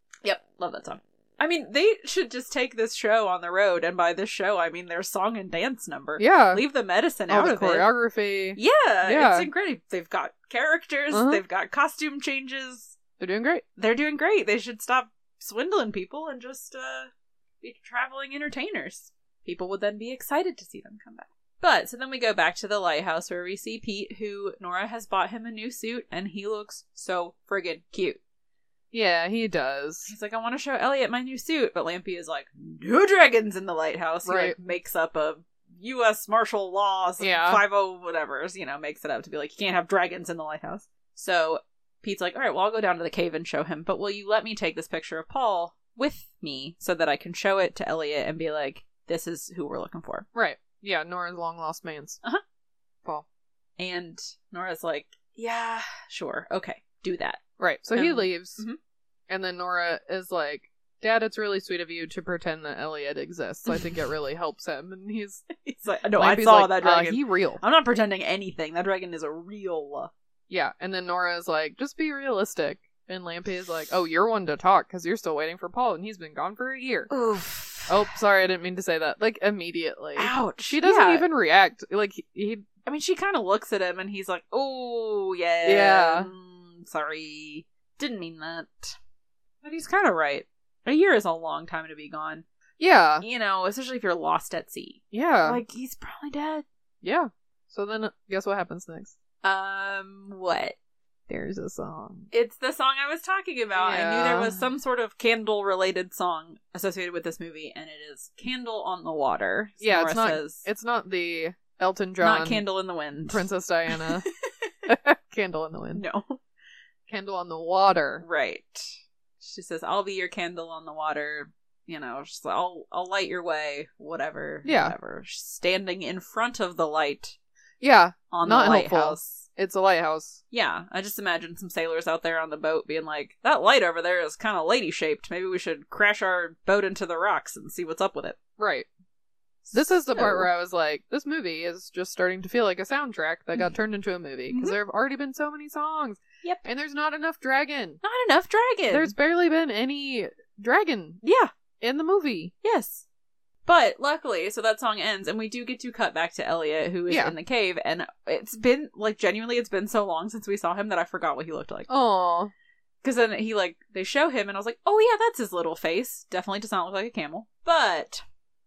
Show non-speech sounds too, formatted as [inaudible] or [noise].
Yep, love that song. I mean, they should just take this show on the road, and by this show, I mean their song and dance number. Yeah. leave Oh, the medicine All out the of it. choreography. Yeah, Yeah. it's incredible. They've got characters, Uh-huh. they've got costume changes. They're doing great. They're doing great. They should stop swindling people and just uh, be traveling entertainers. People would then be excited to see them come back. But so then we go back to the lighthouse where we see Pete, who Nora has bought him a new suit, and he looks so friggin' cute. Yeah, he does. He's like, I want to show Elliot my new suit, but Lampy is like, no dragons in the lighthouse. He Right. like makes up a U.S. martial law, some Yeah. 50 whatever's, you know, makes it up to be like, you can't have dragons in the lighthouse. So Pete's like, all right, well, I'll go down to the cave and show him, but will you let me take this picture of Paul with me so that I can show it to Elliot and be like, this is who we're looking for? Right. Yeah, Nora's long lost man's. Uh-huh. Paul. And Nora's like, yeah, sure, okay, do that. [laughs] Right. So he Um, leaves. mhm. And then Nora is like, Dad, it's really sweet of you to pretend that Elliot exists. I [laughs] think it really helps him. And he's. He's like, no, I Lampy's saw like, that "Uh, dragon. he real. I'm not pretending anything. That dragon is a real. Yeah. And then Nora is like, just be realistic. And Lampy is like, oh, you're one to talk because you're still waiting for Paul and he's been gone for a year. Oof. Oh, sorry, I didn't mean to say that. Like, immediately. Ouch. She doesn't Yeah. even react. Like, he, he I mean, she kind of looks at him and he's like, oh, yeah. Yeah. mm, sorry. Didn't mean that. But he's kind of right. A year is a long time to be gone. yeah, You know, especially if you're lost at sea. yeah, Like, he's probably dead. yeah. So then, uh, guess what happens next? Um, what? There's a song. It's the song I was talking about. I knew Yeah. there was some sort of candle related song associated with this movie, and it is Candle on the Water. yeah, it's Samora not. says, It's not the Elton John, not Candle in the Wind. Princess Diana, [laughs] Candle in the Wind, [laughs] No. Candle on the Water. Right. She says, "I'll be your candle on the water." You know, she's like, "I'll I'll light your way, whatever." Yeah. Whatever. She's standing in front of the light Yeah, on Not the helpful. lighthouse. it's a lighthouse. Yeah, I just imagine some sailors out there on the boat being like, "That light over there is kind of lady shaped. Maybe we should crash our boat into the rocks and see what's up with it." Right. This is the part So- where I was like, this movie is just starting to feel like a soundtrack that got turned into a movie because Mhm. there have already been so many songs. Yep. And there's not enough dragon. not enough dragon. There's barely been any dragon yeah, in the movie. Yes. But luckily, so that song ends, and we do get to cut back to Elliot, who is Yeah. in the cave, and it's been like genuinely, it's been so long since we saw him that I forgot what he looked like. Oh, Because then he like they show him, and I was like, oh yeah, that's his little face. Definitely does not look like a camel, but